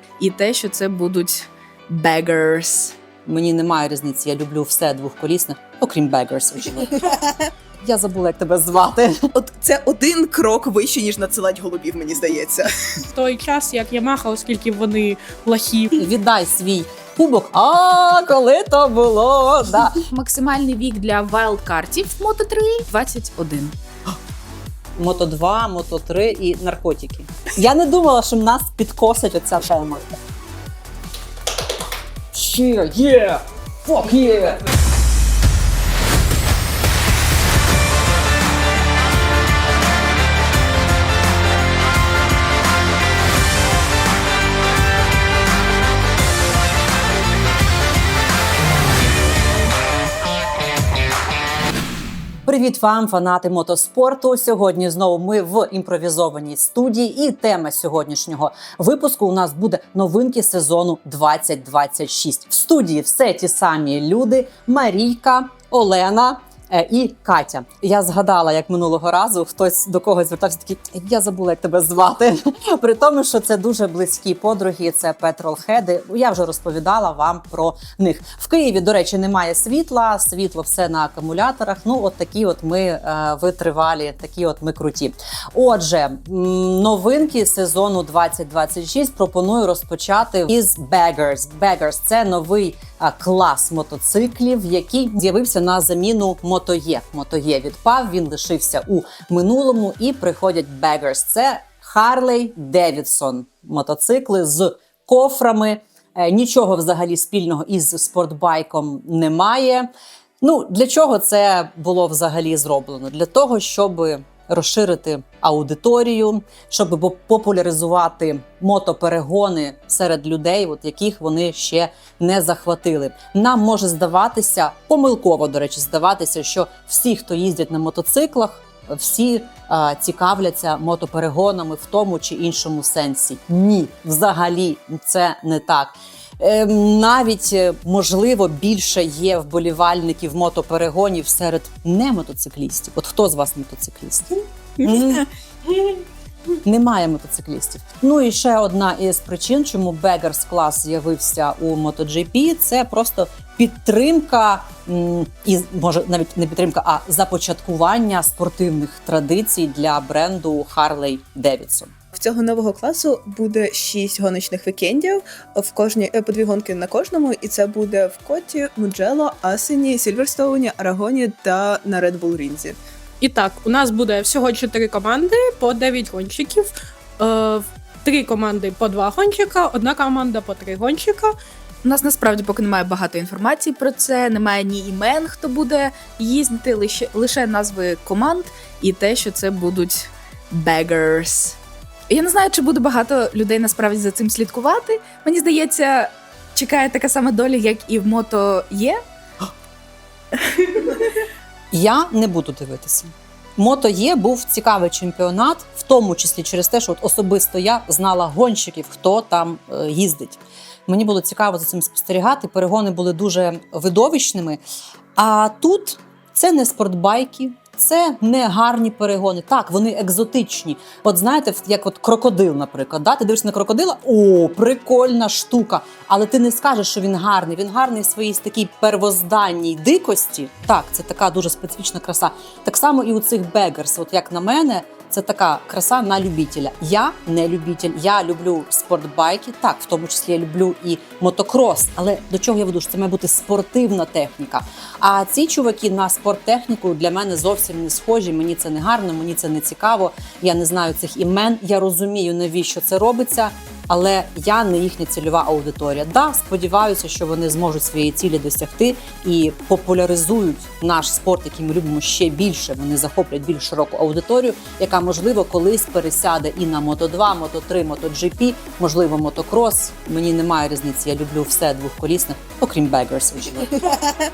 І те, що це будуть beggars. Мені немає різниці, я люблю все двохколісне, окрім бегерс, очевидно. Я забула, як тебе звати. От це один крок вище, ніж надсилать голубів, мені здається. в той час, як Ямаха, оскільки вони лахи. Віддай свій кубок. А коли то було? Да. Максимальний вік для вайлдкартів в Moto 3 – 21. Мото 2, мото 3 і наркотики. Я не думала, що нас підкосить оця тема. Ще є! Фок є! Привіт вам, фанати мотоспорту. Сьогодні знову ми в імпровізованій студії. І тема сьогоднішнього випуску у нас буде новинки сезону 2026. В студії все ті самі люди: Марійка, Олена. Е, І Катя, я згадала, як минулого разу хтось до когось звертався такий, я забула, як тебе звати. При тому, що це дуже близькі подруги, це петролхеди. Я вже розповідала вам про них. В Києві, до речі, немає світла, світло все на акумуляторах. Ну, от такі от ми е, витривалі, такі от ми круті. Отже, новинки сезону 2026 пропоную розпочати із Baggers. Baggers – це новий е, клас мотоциклів, який з'явився на заміну мотоє. Мотоє відпав, він лишився у минулому і приходять бегерс. Це Харлей Девідсон. мотоцикли з кофрами. Е, Нічого взагалі спільного із спортбайком немає. Ну для чого це було взагалі зроблено? Для того, щоб розширити аудиторію, щоб популяризувати мотоперегони серед людей, от яких вони ще не захватили. Нам може здаватися помилково, до речі, здаватися, що всі, хто їздять на мотоциклах, всі а, цікавляться мотоперегонами в тому чи іншому сенсі. Ні, взагалі це не так. Ем, навіть е, можливо більше є вболівальників мотоперегонів серед не мотоциклістів. От хто з вас мотоцикліст? Немає мотоциклістів. Ну і ще одна із причин, чому Beggars клас з'явився у MotoGP, це просто підтримка і може навіть не підтримка, а започаткування спортивних традицій для бренду Harley Davidson. В цього нового класу буде шість гоночних вікендів. В кожній е, по дві гонки на кожному, і це буде в Коті, Муджело, Асені, Сільверстоуні, Арагоні та на Red Bull Рінзі. І так, у нас буде всього 4 команди по 9 гонщиків. Е, Три команди по два гонщика, одна команда по три гонщика. У нас насправді поки немає багато інформації про це, немає ні імен, хто буде їздити, лише, лише назви команд і те, що це будуть beggars. Я не знаю, чи буде багато людей насправді за цим слідкувати. Мені здається, чекає така сама доля, як і в мото є. Я не буду дивитися. Мото є був цікавий чемпіонат, в тому числі через те, що от особисто я знала гонщиків, хто там е, їздить. Мені було цікаво за цим спостерігати. Перегони були дуже видовищними. А тут це не спортбайки, це не гарні перегони. Так, вони екзотичні. От знаєте, як от крокодил, наприклад. Да? Ти дивишся на крокодила, о, прикольна штука. Але ти не скажеш, що він гарний. Він гарний в своїй такій первозданній дикості. Так, це така дуже специфічна краса. Так само і у цих бегерс, от як на мене. Це така краса на любителя. Я не любитель. Я люблю спортбайки. Так, в тому числі я люблю і мотокрос. Але до чого я веду? Це має бути спортивна техніка. А ці чуваки на спорттехніку для мене зовсім не схожі. Мені це не гарно, мені це не цікаво. Я не знаю цих імен. Я розумію, навіщо це робиться. Але я не їхня цільова аудиторія. Да, сподіваюся, що вони зможуть своєї цілі досягти і популяризують наш спорт, який ми любимо ще більше. Вони захоплять більш широку аудиторію, яка можливо колись пересяде і на Мото 2, Мото 3, Мото GP, можливо, мотокрос. Мені немає різниці. Я люблю все двохколісне, окрім бегерс.